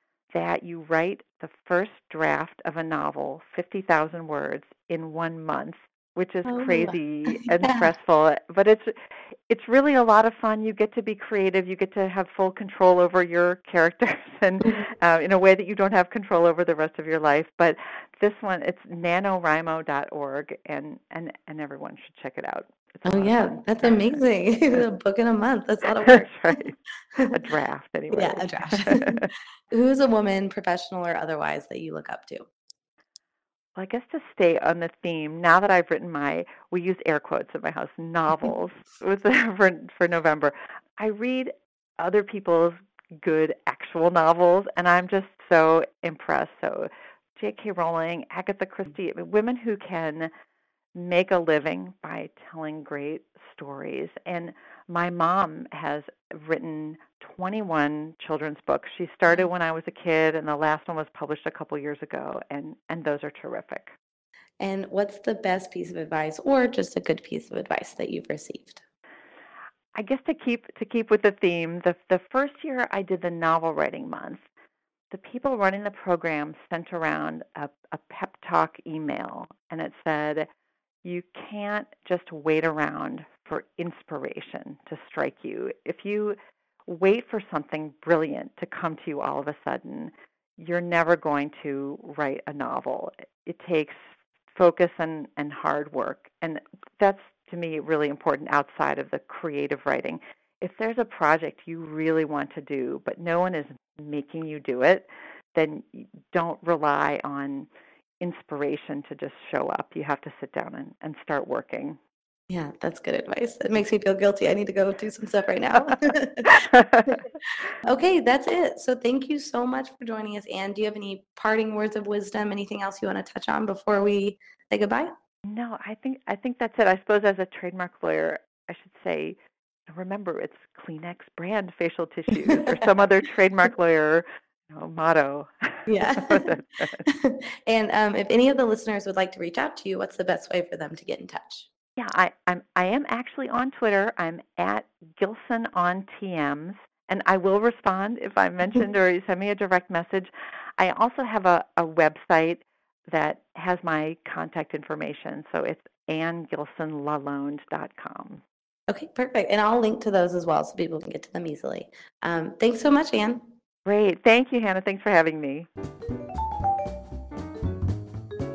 that you write the first draft of a novel, 50,000 words in 1 month which is Oh, crazy and stressful but it's it's really a lot of fun you get to be creative you get to have full control over your characters and Mhm. uh, in a way that you don't have control over the rest of your life but this one it's nanowrimo.org and and and everyone should check it out it's Oh yeah, fun. that's amazing. a book in a month. That's a lot of work. right a draft anyway Yeah, a draft. Who's a woman, professional or otherwise, that you look up to? Well, I guess to stay on the theme, now that I've written my, we use air quotes at my house, novels with for for November. I read other people's good actual novels, and I'm just so impressed. So, J.K. Rowling, Agatha mm. Christie, I mean, women who can make a living by telling great stories. And my mom has written 21 children's books. She started mm-hmm. when I was a kid, and the last one was published a couple years ago, and, and those are terrific. And what's the best piece of advice or just a good piece of advice that you've received? I guess to keep to keep with the theme, the the first year I did the novel writing month, the people running the program sent around a, a pep talk email, and it said, "You can't just wait around for inspiration to strike you. If you wait for something brilliant to come to you all of a sudden, you're never going to write a novel. It takes focus and, and hard work, and that's to me really important outside of the creative writing. If there's a project you really want to do, but no one is making you do it, then don't rely on inspiration to just show up. You have to sit down and, and start working. Yeah, that's good advice. It makes me feel guilty. I need to go do some stuff right now. okay, that's it. So thank you so much for joining us. Anne, do you have any parting words of wisdom? Anything else you want to touch on before we say goodbye? no, I think I think that's it. I suppose as a trademark lawyer, I should say, remember it's Kleenex brand facial tissues or some other trademark lawyer you know, motto. Yeah. And um, if any of the listeners would like to reach out to you, what's the best way for them to get in touch? Yeah, I, I'm I am actually on Twitter. I'm at Gilson on TMs, and I will respond if I'm mentioned or you send me a direct message. I also have a, a website that has my contact information, so it's annegilsonlalonde.com. Okay, perfect. And I'll link to those as well so people can get to them easily. Um, thanks so much, Anne. Great, thank you, Hannah. Thanks for having me.